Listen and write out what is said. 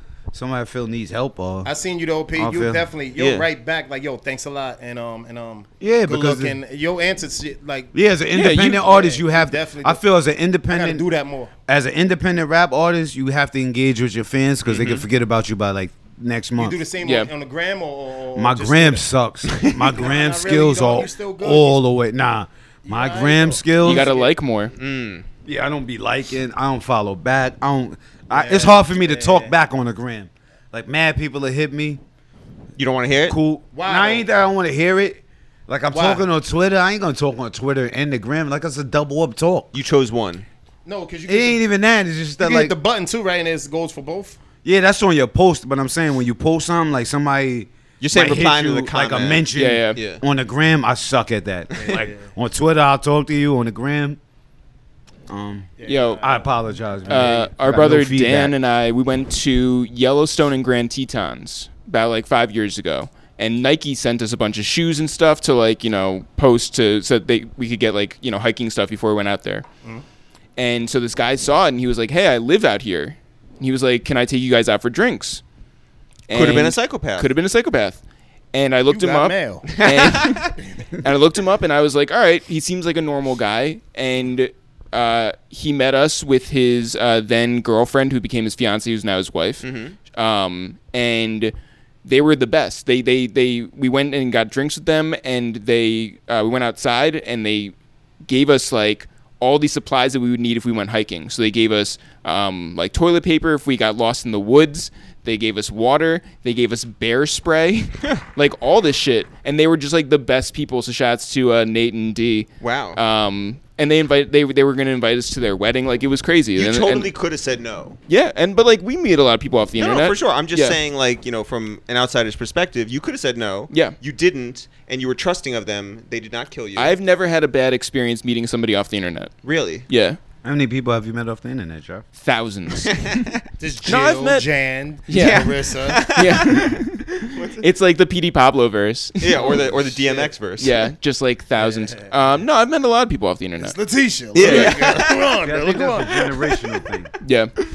somebody I feel needs help, or I seen you though, P. I You feel- definitely, you're Yeah. right back. Like, yo, thanks a lot, and um, and um, Yeah, good because look, and your answers, shit, like, yeah, as an independent you- artist, yeah, you have definitely I do. feel as an I gotta independent do that more. as an independent rap artist, you have to engage with your fans because they can forget about you by like next Mm-hmm. You month. do the same Yeah. on, on the gram or, or or My just gram Twitter? sucks. My gram not really, skills dog. You are still good. all the way. Nah, my alright, gram though. skills. You gotta like more. Mm. yeah, I don't be liking. I don't follow back. I don't. I, it's hard for me to talk back on the gram. Like mad people that hit me. You don't want to hear it? Cool. Why Nah, though? ain't that I want to hear it. Like I'm Why? talking on Twitter. I ain't gonna talk on Twitter and the gram. Like it's a double up talk. You chose one. No, because you It ain't can even that. It's just that like like the button too, right? And it goes for both. Yeah, that's on your post, but I'm saying when you post something, like somebody You're saying might hit replying to you, the like a comment. mention Yeah, yeah. on the gram. I suck at that. like on Twitter, I'll talk to you on the gram. Um, Yo, I apologize. Man. uh, I our got brother no feedback. Dan and I, we went to Yellowstone and Grand Tetons about like five years ago, and Nike sent us a bunch of shoes and stuff to like you know post to so that they we could get like you know hiking stuff before we went out there. And so this guy saw it and he was like, "Hey, I live out here." And he was like, "Can I take you guys out for drinks?" Could have been a And- psychopath. Could have been a psychopath. And I looked You him got up. mail. and, and I looked him up and I was like, all right, he seems like a normal guy. And uh, he met us with his uh, then girlfriend, who became his fiance, who's now his wife. Um, and they were the best. They, they, they, we went and got drinks with them, and they, uh, we went outside and they gave us like all the supplies that we would need if we went hiking. So they gave us um, like toilet paper if we got lost in the woods. They gave us water. They gave us bear spray, like all this shit. And they were just like the best people. So shouts to uh, Nate and D. Wow. Um, and they invite they they were gonna invite us to their wedding. Like it was crazy. you And- and- totally could have said no. yeah. And but like we meet a lot of people off the No, internet. no, for sure. I'm just Yeah. saying, like, you know, from an outsider's perspective, you could have said no. Yeah. You didn't, and you were trusting of them. They did not kill you. I've never had a bad experience meeting somebody off the internet. really. Yeah. How many people have you met off the internet, Joe? Thousands. This Jill, No, I've met- Jan, Yeah. Marissa. yeah. it's like the PD Pablo verse. Yeah, or the or the DMX verse. Yeah, just like thousands. Um, no, I've met a lot of people off the internet. It's Letitia. Yeah. Come on, Yeah, I bro. think Come on. that's a generational thing. Yeah,